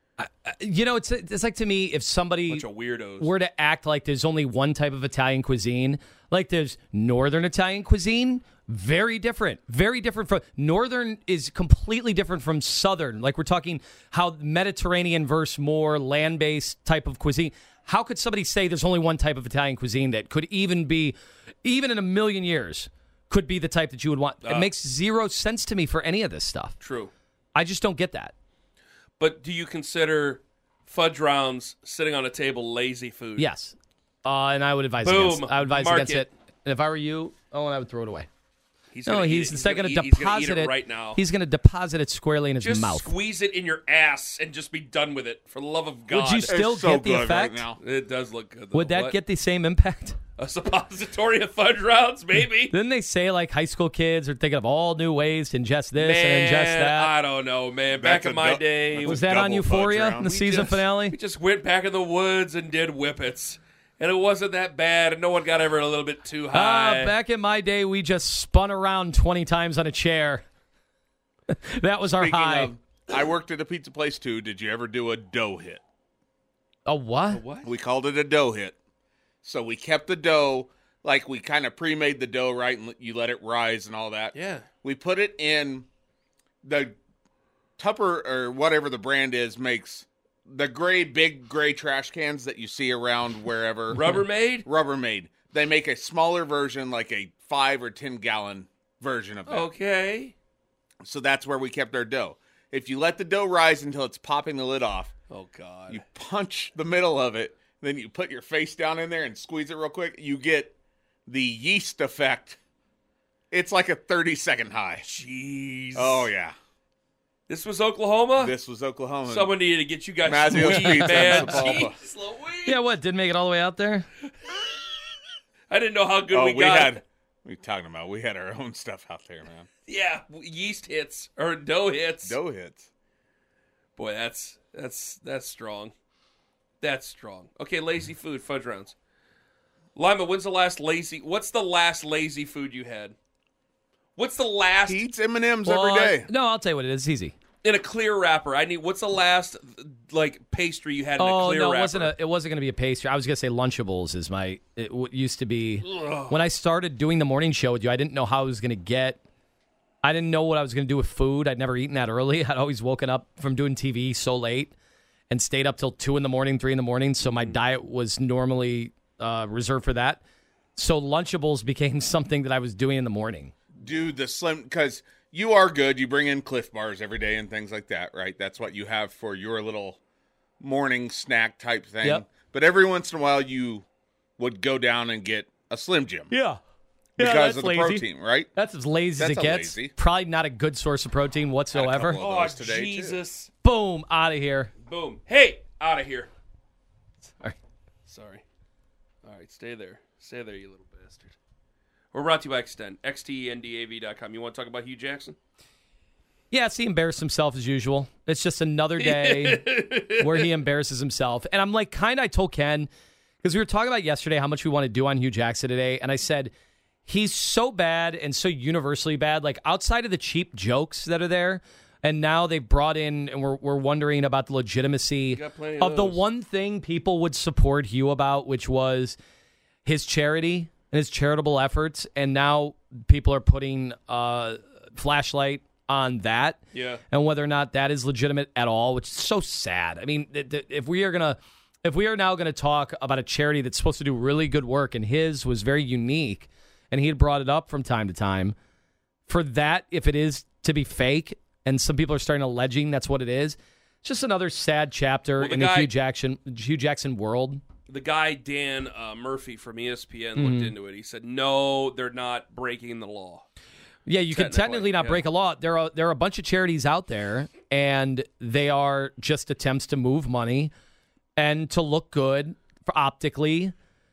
Uh, you know, it's it's like to me if somebody Bunch of weirdos. were to act like there's only one type of Italian cuisine, like there's northern Italian cuisine, very different, very different from northern is completely different from southern. Like we're talking how Mediterranean versus more land-based type of cuisine. How could somebody say there's only one type of Italian cuisine that could even be even in a million years could be the type that you would want? Uh, it makes zero sense to me for any of this stuff. True. I just don't get that. But do you consider fudge rounds sitting on a table lazy food? Yes. Uh, and I would advise Boom. against. I would advise Mark against it. it. And if I were you, oh, and I would throw it away. He's No, gonna eat he's it. instead going gonna to eat- he's gonna deposit eat it right now. He's going to deposit it squarely in his just mouth. squeeze it in your ass and just be done with it. For the love of God, you Still it's so get the good right effect? now. it does look good. Though. would that What? get the same impact? a suppository of fudge rounds? Maybe. Didn't they say like high school kids are thinking of all new ways to ingest this and man, ingest that? I don't know, man. That's Back in a my du- day, that's Was a that on double fudge Euphoria in round. the We season just- we finale? just went back in the woods and did whippets, and it wasn't that bad. And no one got ever a little bit too Ah, high. back in my day, we just spun around twenty times on a chair. that was our Speaking high. of, I worked at a pizza place too. Did you ever do a dough hit? a what? We called it a dough hit. So we kept the dough, like we kind of pre-made the dough, right? And you let it rise and all that. Yeah. We put it in the Tupper or whatever the brand is makes the gray big gray trash cans that you see around wherever. Rubbermaid. Rubbermaid. They make a smaller version, like a five or ten gallon version of that. Oh, Oh. Okay. So that's where we kept our dough. If you let the dough rise until it's popping the lid off, Oh God. you punch the middle of it, then you put your face down in there and squeeze it real quick. You get the yeast effect. It's like a 30 second high. Jeez. Oh, yeah. This was Oklahoma? This was Oklahoma. Someone needed to get you guys some Mazio's weed, Pizza in man. Sepulpa. Jeez Louise. Yeah, what? Didn't make it all the way out there. I didn't know how good oh, we, we, got. had. We talking about we had our own stuff out there, man. Yeah, yeast hits or dough hits. Dough hits. Boy, that's that's that's strong. That's strong. Okay, lazy food fudge rounds. Lima, when's the last lazy? What's the last lazy food you had? What's the last He eats M and M's Well, every day. No, I'll tell you what it is. It's easy. in a clear wrapper? I need. What's the last like pastry you had in a oh clear no, wrapper? it wasn't a. It wasn't going to be a pastry. I was going to say Lunchables is my. It w- used to be when I started doing the morning show with you. I didn't know how I was going to get. I didn't know what I was going to do with food. I'd never eaten that early. I'd always woken up from doing TV so late and stayed up till two in the morning, three in the morning. So my diet was normally uh, reserved for that. So Lunchables became something that I was doing in the morning. do the slim because you are good. You bring in Cliff Bars every day and things like that, right? That's what you have for your little morning snack type thing. Yep. But every once in a while, you would go down and get a Slim Jim Yeah, because of the protein, right? That's as lazy as That's it a gets. lazy. Probably not a good source of protein Had a whatsoever. couple of Oh those today, too. Jesus! Boom, out of here. Boom! Hey, out of here. Sorry. Sorry. All right, stay there. Stay there, you little bastard. We're brought to you by Extend, xtendav.com. You want to talk about Hugh Jackson? Yes, he embarrassed himself as usual. It's just another day where he embarrasses himself. And I'm like, kind of, I told Ken, because we were talking about yesterday how much we want to do on Hugh Jackson today. And I said, he's so bad and so universally bad. Like, outside of the cheap jokes that are there, and now they've brought in, and we're, we're wondering about the legitimacy got plenty of, of the those. one thing people would support Hugh about, which was his charity and his charitable efforts. And now people are putting uh, flashlight on that Yeah. and whether or not that is legitimate at all, which is so sad. I mean, th- th- if we are gonna, if we are now gonna talk about a charity that's supposed to do really good work, and his was very unique, and he had brought it up from time to time, for that, if it is to be fake, and some people are starting alleging that's what it is, it's just another sad chapter Well, the in the guy- Hugh Jackson Hugh Jackson world. The guy, Dan uh, Murphy from ESPN, Mm-hmm. looked into it. He said, no, they're not breaking the law. Yeah, you can Technically, technically not yeah. break a law. There are there are a bunch of charities out there, and they are just attempts to move money and to look good for optically.